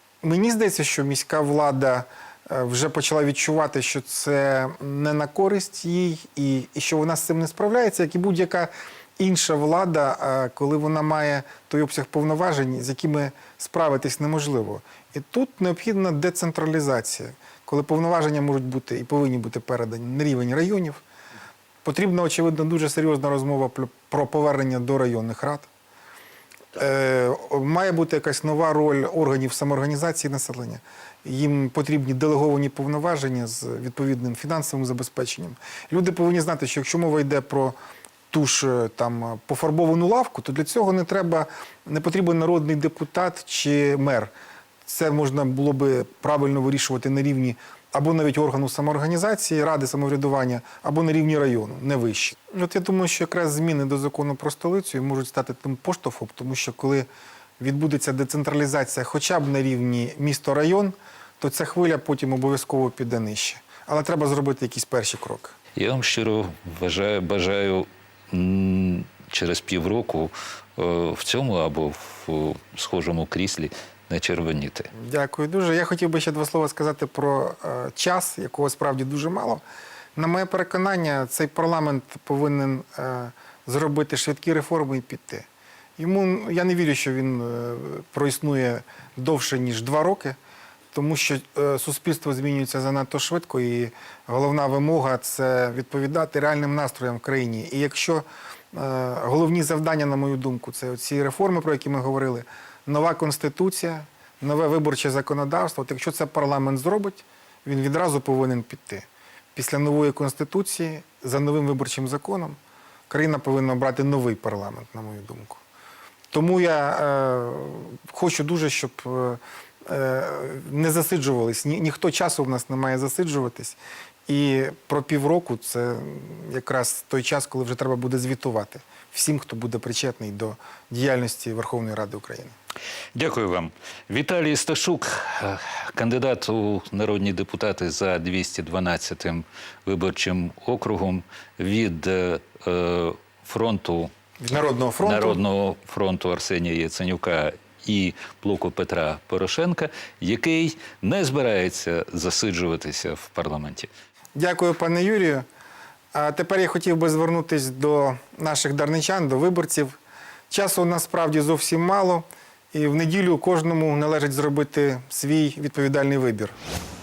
Мені здається, що міська влада е, вже почала відчувати, що це не на користь їй, і, і що вона з цим не справляється, як і будь-яка інша влада, е, коли вона має той обсяг повноважень, з якими справитись неможливо. І тут необхідна децентралізація, коли повноваження можуть бути і повинні бути передані на рівень районів. Потрібна, очевидно, дуже серйозна розмова про повернення до районних рад. Е, має бути якась нова роль органів самоорганізації населення. Їм потрібні делеговані повноваження з відповідним фінансовим забезпеченням. Люди повинні знати, що якщо мова йде про ту ж е, там пофарбовану лавку, то для цього не треба не потрібен народний депутат чи мер. Це можна було би правильно вирішувати на рівні або навіть органу самоорганізації, ради самоврядування, або на рівні району, не вище. От я думаю, що якраз зміни до закону про столицю можуть стати тим поштовхом, тому що коли відбудеться децентралізація хоча б на рівні місто-район, то ця хвиля потім обов'язково піде нижче. Але треба зробити якісь перші кроки. Я вам щиро вважаю, бажаю через півроку е, в цьому або в схожому кріслі не червоніти. Дякую дуже. Я хотів би ще два слова сказати про е, час, якого справді дуже мало. На моє переконання, цей парламент повинен е, зробити швидкі реформи і піти. Йому я не вірю, що він е, проіснує довше ніж два роки, тому що суспільство змінюється занадто швидко, і головна вимога це відповідати реальним настроям в країні. І якщо головні завдання, на мою думку, це ці реформи, про які ми говорили, нова конституція, нове виборче законодавство. От якщо це парламент зробить, він відразу повинен піти. Після нової конституції, за новим виборчим законом, країна повинна обрати новий парламент, на мою думку. Тому я е, хочу дуже, щоб е, е, не засиджувались. Ні, ніхто часу в нас не має засиджуватись. І про півроку це якраз той час, коли вже треба буде звітувати всім, хто буде причетний до діяльності Верховної Ради України. Дякую вам. Віталій Сташук, е, кандидат у народні депутати за 212 виборчим округом від е, е, фронту Народного фронту. Народного фронту Арсенія Яценюка і блоку Петра Порошенка, який не збирається засиджуватися в парламенті. Дякую, пане Юрію. А тепер я хотів би звернутися до наших дарничан, до виборців. Часу насправді зовсім мало, і в неділю кожному належить зробити свій відповідальний вибір.